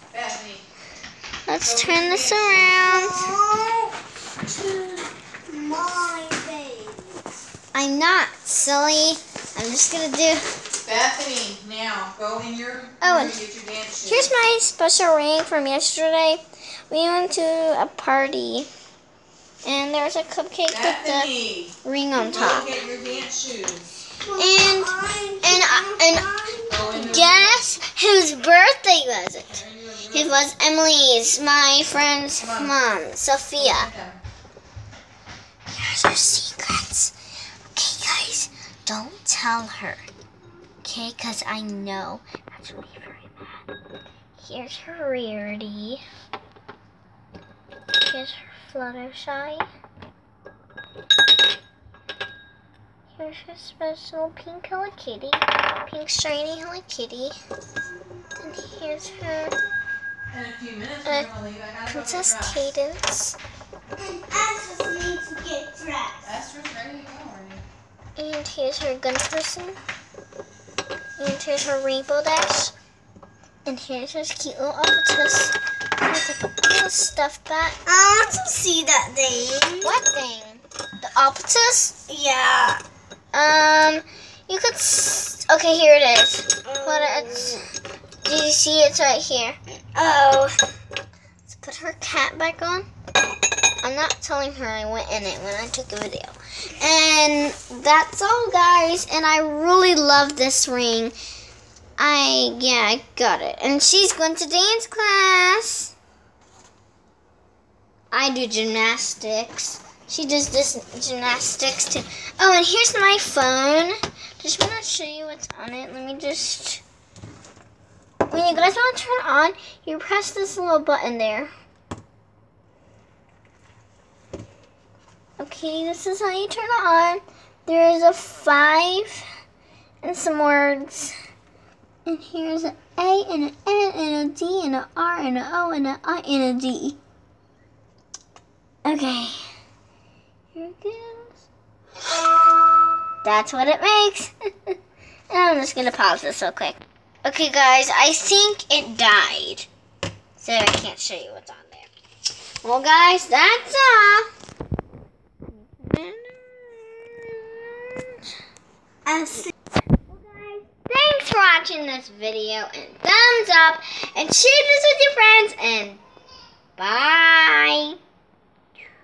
Let's turn this around. I'm not silly. I'm just going to do. Bethany, now go in your Oh, and and get your dance shoes. Here's my special ring from yesterday. We went to a party, and there's a cupcake with the ring on top. go get your dance shoes. And and and guess whose birthday was it? room. Go in It was Emily's, my friend's mom, Sophia. Here's her secrets. Okay, guys, don't tell her. Okay, because I know that's be very mad. Here's her rarity. Here's her Fluttershy. Here's her special pink Hello Kitty. Pink shiny Hello Kitty. And here's her In a few minutes, Uh, we're gonna leave. I gotta go Princess. Cadance. And Ashes needs to get dressed. Esther's ready to go already. And here's her gun person. And here's her rainbow dash. And here's her cute little octopus. I'm gonna take all the stuff back. I want to see that thing. What thing? The octopus? Yeah. Um, you could. S- okay, here it is. What it's? Do you see it's right here? Oh. Let's put her cat back on. I'm not telling her I went in it when I took a video. And that's all, guys. And I really love this ring. I, yeah, I got it. And she's going to dance class. I do gymnastics. She does this gymnastics too. Oh, and here's my phone. Just want to show you what's on it. Let me just. When you guys want to turn on, you press this little button there. Okay, this is how you turn it on. There is a five and some words. And here's an A and an N and a D and an R and an O and an I and a D. Okay. Here it goes. That's what it makes. I'm just gonna pause this real quick. Okay, guys, I think it died. So I can't show you what's on there. Well, guys, that's all. Guys, thanks for watching this video and thumbs up and share this with your friends and bye.